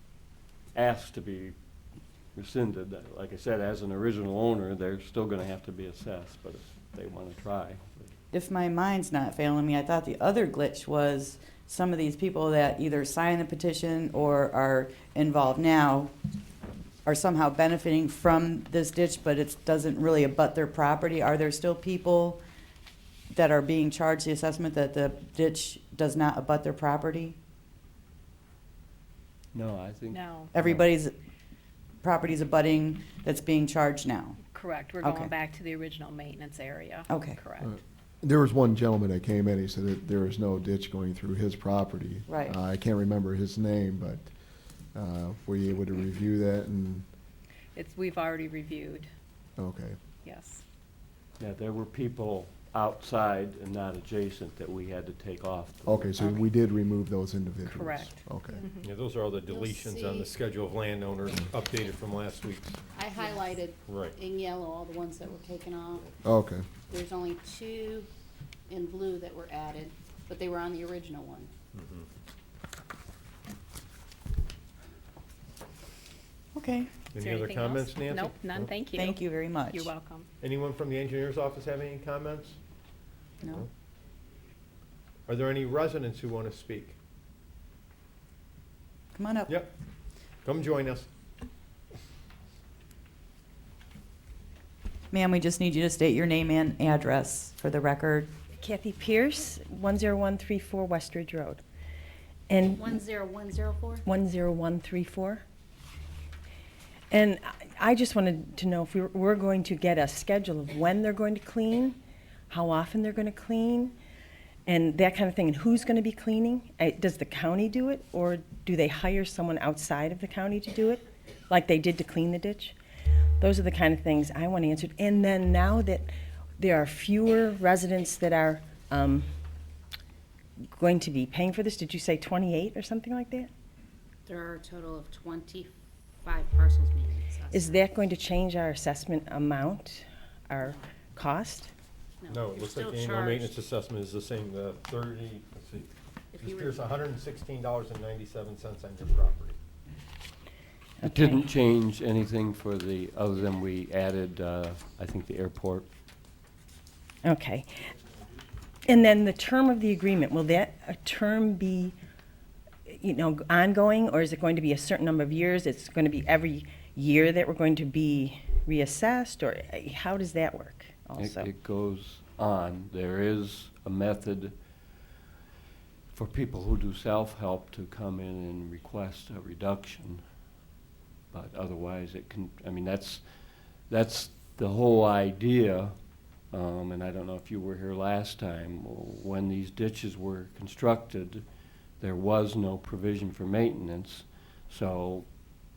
ask to be rescinded. Like I said, as an original owner, they're still gonna have to be assessed, but if they wanna try. If my mind's not failing me, I thought the other glitch was some of these people that either sign the petition or are involved now are somehow benefiting from this ditch, but it doesn't really abut their property. Are there still people that are being charged the assessment that the ditch does not abut their property? No, I think. No, Everybody's property's abutting that's being charged now. correct. We're Okay. going back to the original maintenance area. Okay. Correct. Right. There was one gentleman that came in, he said that there is no ditch going through his property. Right. Uh, I can't remember his name, but uh, were you able to review that and, It's, we've already reviewed, okay. yes. Yeah, there were people outside and not adjacent that we had to take off. Oh. Okay, so Okay. we did remove those individuals? Correct. Okay. Yeah, those are all the You'll deletions on the see- schedule of landowners updated from last week's. I highlighted Right. in yellow all the ones that were taken off. Okay, There's only two in blue that were added, but they were on the original one. Okay, Is Any there other anything else? comments, Nancy? Nope, none, thank you. thank you very much. You're welcome. Anyone from the engineer's office have any comments? No? Are there any residents who want to speak? Come on up. Yep, come join us. Ma'am, we just need you to state your name and address for the record. Kathy Pierce, 10134 Westridge Road. And One zero one zero four? 10134. And I- I just wanted to know if we were- we're going to get a schedule of when they're going to clean, how often they're going to clean, and that kind of thing, and who's going to be cleaning? Uh, Does the county do it, or do they hire someone outside of the county to do it, like they did to clean the ditch? Those are the kind of things I want answered. And then now that there are fewer residents that are um, going to be paying for this, did you say 28 or something like that? There are a total of twenty-five parcels being assessed. Is that going to change our assessment amount, our cost? No, you're it looks like still the annual maintenance charged. assessment is the same, the thirty, let's see. If Ms. you were- Pierce, hundred and sixteen dollars and ninety-seven cents on your property. It didn't change anything for the, other than we added, uh, I think, the airport. Okay. And then the term of the agreement, will that a term be, you know, ongoing, or is it going to be a certain number of years? It's going to be every year that we're going to be reassessed, or uh, how does that work It- also? It goes on. There is a method for people who do self-help to come in and request a reduction. But otherwise, it can, I mean, that's, that's the whole idea. Um, and I don't know if you were here last time, when these ditches were constructed, there was no provision for maintenance. So